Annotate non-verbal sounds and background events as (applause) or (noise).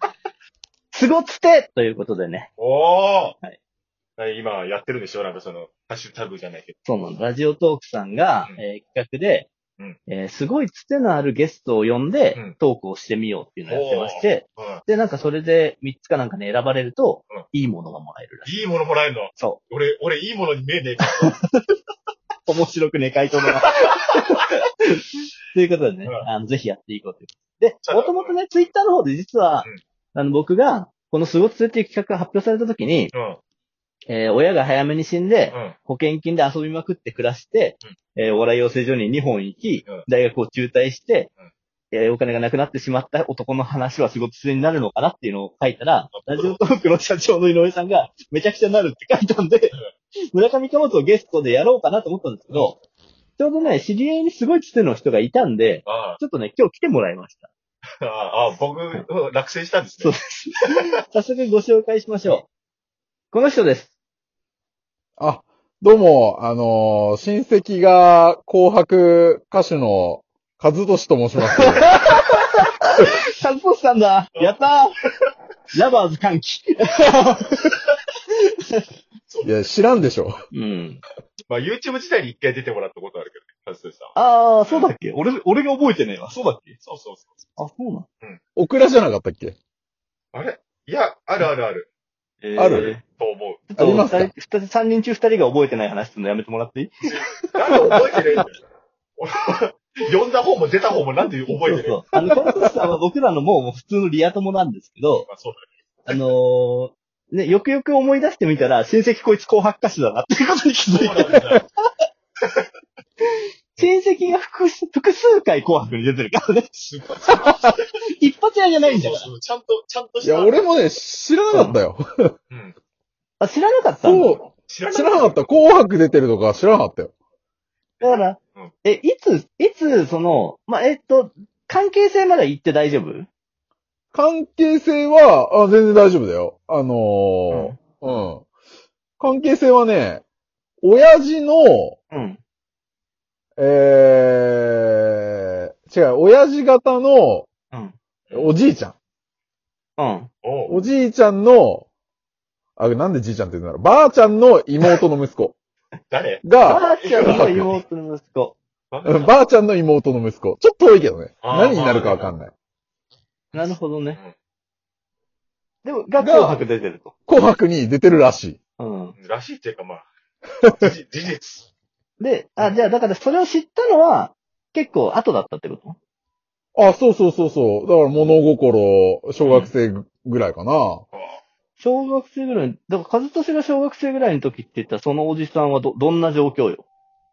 すごつてということでね。おーはいはい。今やってるんでしょなんかその、ハッシュタグじゃないけど。そうなの。ラジオトークさんが、うんえー企画で、うんえーすごいつてのあるゲストを呼んで、うんトークをしてみようっていうのをやってまして、うん。で、なんかそれで3つかなんかね、選ばれると、うんいいものがもらえるらしい。いいものもらえるのそ俺、俺いいものに目ねえから。う。面白くね、回答が。 (laughs) ということでね、うんあのぜひやっていこうということで。そで、うだもともとね、ツイッターの方で実は、うんあの僕が、このすごつてっていう企画が発表された時に、うん。えー親が早めに死んで、うん。保険金で遊びまくって暮らして、えーお笑い養成所に2本行き、うん大学を中退して、えーお金がなくなってしまった男の話は仕事中になるのかなっていうのを書いたら、うんラジオトークの社長の井上さんが、めちゃくちゃなるって書いたんで、 (laughs) 村上貨物をゲストでやろうかなと思ったんですけど、ちょうどね、知り合いにすごいつての人がいたんで、あちょっとね、今日来てもらいました。ーあー、僕、落選したんですそうねで。す。早速ご紹介しましょう。この人です。あ、どうも、あのー親戚が紅白歌手の和俊と申します。サンポスさんだやったーラバーズ歓喜 (laughs) いや、知らんでしょ。うん。まあ、YouTube 自体に一回出てもらったことあるけどね、カズさんは。ああ、そうだっけ俺、俺が覚えてねえわ。そうだっけそうそうそう。あ、そうなん。オクラじゃなかったっけあれいや、あるあるある。えあると思う。ちょありっますと、か二人、二人、三人中二人が覚えてない話するのやめてもらっていい (laughs) なんで覚えてないんだよ。俺 (laughs) 呼んだ方も出た方もなんで覚そうえてないそう。あの、コントさんは僕らのもうもう普通のリア友なんですけど、まあ、そうあのー、ね、よくよく思い出してみたら、親戚こいつ紅白歌手だなっていうことに気づいそうて、 (laughs) なんだ。親戚が複数、複数回紅白に出てるからね。すごい。 (laughs) 一発屋じゃないんだそうから。そうちゃんと、ちゃんとしいた。や、俺もね、知らなかったよ。うん。あ、知らなかったんだそ知らう、な知からなかった。紅白出てるとか知らなかったよ。だからうん、え、いつ、いつ、その、まあ、えっと、関係性まで行って大丈夫関係性は、あ全然大丈夫だよ。あのーうん、関係性はね、親父の、うん。えー、違う、親父型のうん。おじいちゃん。うん。おうおじいちゃんの、あ、なんでじいちゃんって言うんだろう。ばあちゃんの妹の息子誰 (laughs) が、ばあちゃんの妹の息子。うんばあちゃんの妹の息子。ちょっと多いけどね。あー何になるかわかんない。なるほどね。うんでも、が紅白出てると。紅白に出てるらしうん。らしいっていうかまあ、事事実。で、あ、じゃあ、だからそれを知ったのは、結構後だったってことい。あ、そうそうそうそう。だから物心、小学生ぐらいかな。あ小学生ぐらい、だから、和俊が小学生ぐらいの時って言ったら、そのおじさんはど、どんな状況よ。